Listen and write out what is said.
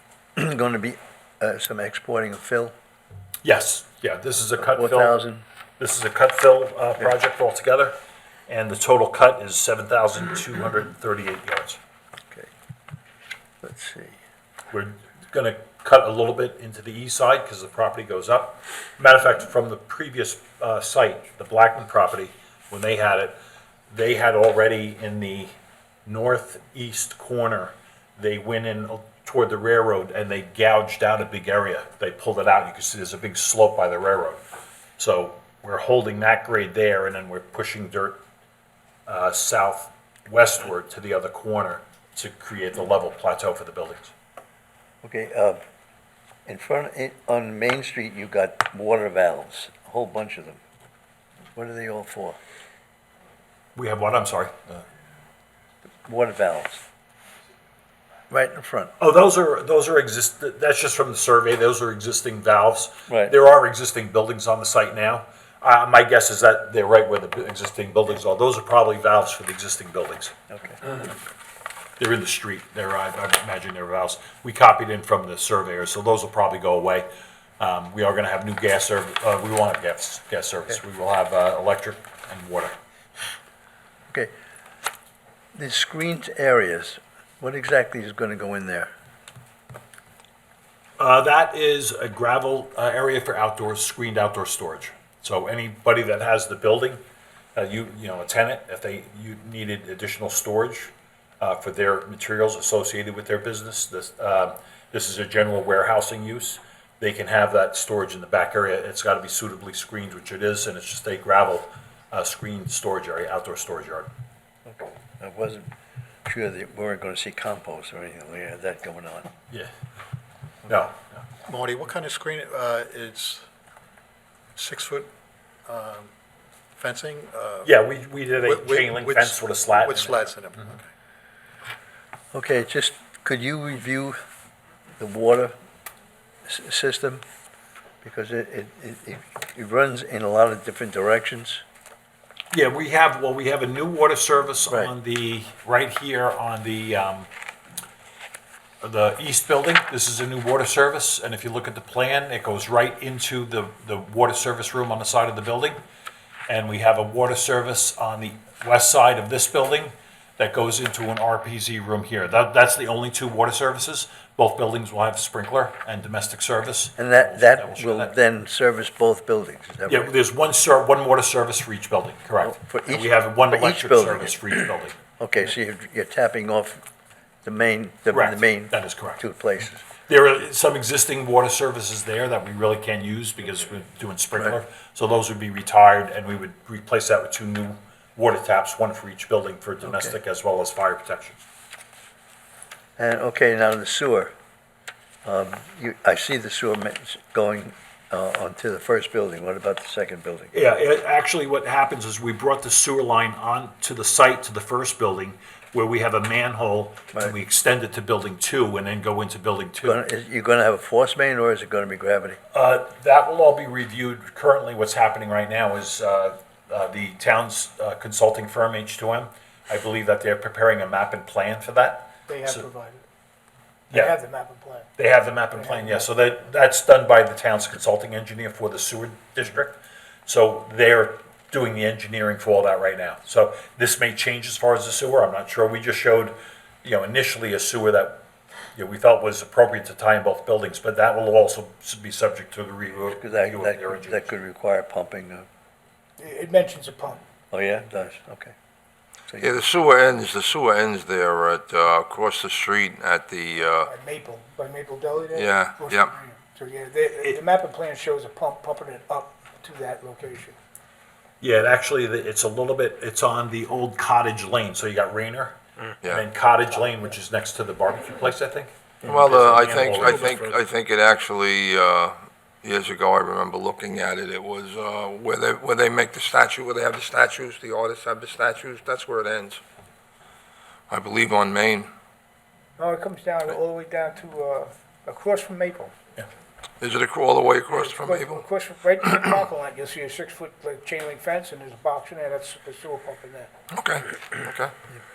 going to be uh, some exporting of fill, Yes, yeah, this is a cut fill. 4,000. This is a cut fill uh, project altogether, and the total cut is 7,238 yards. Okay. Let's see. We're going to cut a little bit into the east side because the property goes up. Matter of fact, from the previous uh, site, the Blackman property, when they had it, they had already in the northeast corner, they went in toward the railroad and they gouged out a big area. They pulled it out. You can see there's a big slope by the railroad. So we're holding that grade there and then we're pushing dirt uh, southwestward to the other corner to create the level plateau for the buildings. Okay, uh, in front, in- on Main Street, you got water valves, a whole bunch of them. What are they all for? We have one, I'm sorry. Water valves. Right in front. Oh, those are, those are exist, that's just from the survey, those are existing valves. Right. There are existing buildings on the site now. Uh, my guess is that they're right where the bu- existing buildings are. Those are probably valves for the existing buildings. Uh. Okay. They're in the street, they're, I I imagine they're valves. We copied in from the surveyor, so those will probably go away. Um, we are gonna have new gas service, uh, we want gas, gas service. We will have, uh, electric and water. Okay. The screened areas, what exactly is going to go in there? Uh, that is a gravel uh, area for outdoor, screened outdoor storage. So anybody that has the building, uh, you, you know, a tenant, if they, you needed additional storage uh, for their materials associated with their business, this, uh, this is a general warehousing use. They can have that storage in the back area. It's got to be suitably screened, which it is, and it's just a gravel uh, screened storage area, outdoor storage yard. I wasn't sure that we weren't going to see compost or anything like that going on. Yeah. No, no. Marty, what kind of screen, uh, it's six-foot um, fencing? uh, Yeah, we, we did a with- with- chain link fence with a slat. With in it. Mm-hmm. slats in them, okay. Okay, just, could you review the water s- system? Because it, it, it- it, it runs in a lot of different directions. Yeah, we have, well, we have a new water service Right. on the, right here on the, um, the east building. This is a new water service, and if you look at the plan, it goes right into the, the water service room on the side of the building. And we have a water service on the west side of this building that goes into an RPZ room here. That, that's the only two water services. Both buildings will have sprinkler and domestic service. And that, that show will then service both buildings, is that yeah, right? there's one ser, one water service for each building, correct? Oh, for And each- We have one for each electric building. service for each building, Okay, so you're, you're tapping off the main, the the correct? main That is correct. two places. There are some existing water services there that we really can't use because we're doing sprinkler. Right. So those would be retired and we would replace that with two new water taps, one for each building for domestic as well as fire protection. And, okay, now the sewer. Um, you, I see the sewer ma- going, uh, onto the first building, what about the second building? Yeah, it, actually, what happens is we brought the sewer line on to the site, to the first building, where we have a manhole, Right. and we extend it to building two, and then go into building two. Gonna, is, you gonna have a force main, or is it gonna be gravity? Uh, That will all be reviewed. Currently, what's happening right now is uh, uh, the town's uh, consulting firm, H2M, I believe that they're preparing a map and plan for that. They have So- provided, they Yeah, have the map and plan. they have the map and plan, yeah. So that, that's done by the town's consulting engineer for the sewer district. So they're doing the engineering for all that right now. So this may change as far as the sewer, I'm not sure. We just showed, you know, initially a sewer that, you know, we felt was appropriate to tie in both buildings, but that will also be subject to the review. Because that, review of their that, engineers. that could require pumping, uh, It it mentions a pump. oh yeah, it does, okay. So Yeah, you- the sewer ends, the sewer ends there at, uh, across the street at the, uh, By Maple, by Maple Deli there? Yeah, Across yep. the green. So, yeah, the, the map and plan shows a pump pumping it up to that location. Yeah, it actually, the- it's a little bit, it's on the old Cottage Lane, so you got Rayner, and Yeah. then Cottage Lane, which is next to the barbecue place, I think. well, There's uh, a I think, manhole I think, I think it actually, uh, years ago, I remember looking at it, it was, uh, where they, where they make the statue, where they have the statues, the artists have the statues, that's where it ends. I believe on Main. No, it comes down, all the way down to, uh, across from Maple. Is it acro- all the way across from Across- Maple? Across, from- right from the parking lot, you'll see a six-foot like, chain link fence, and there's a box in there, that's the sewer pump in there. Okay, okay.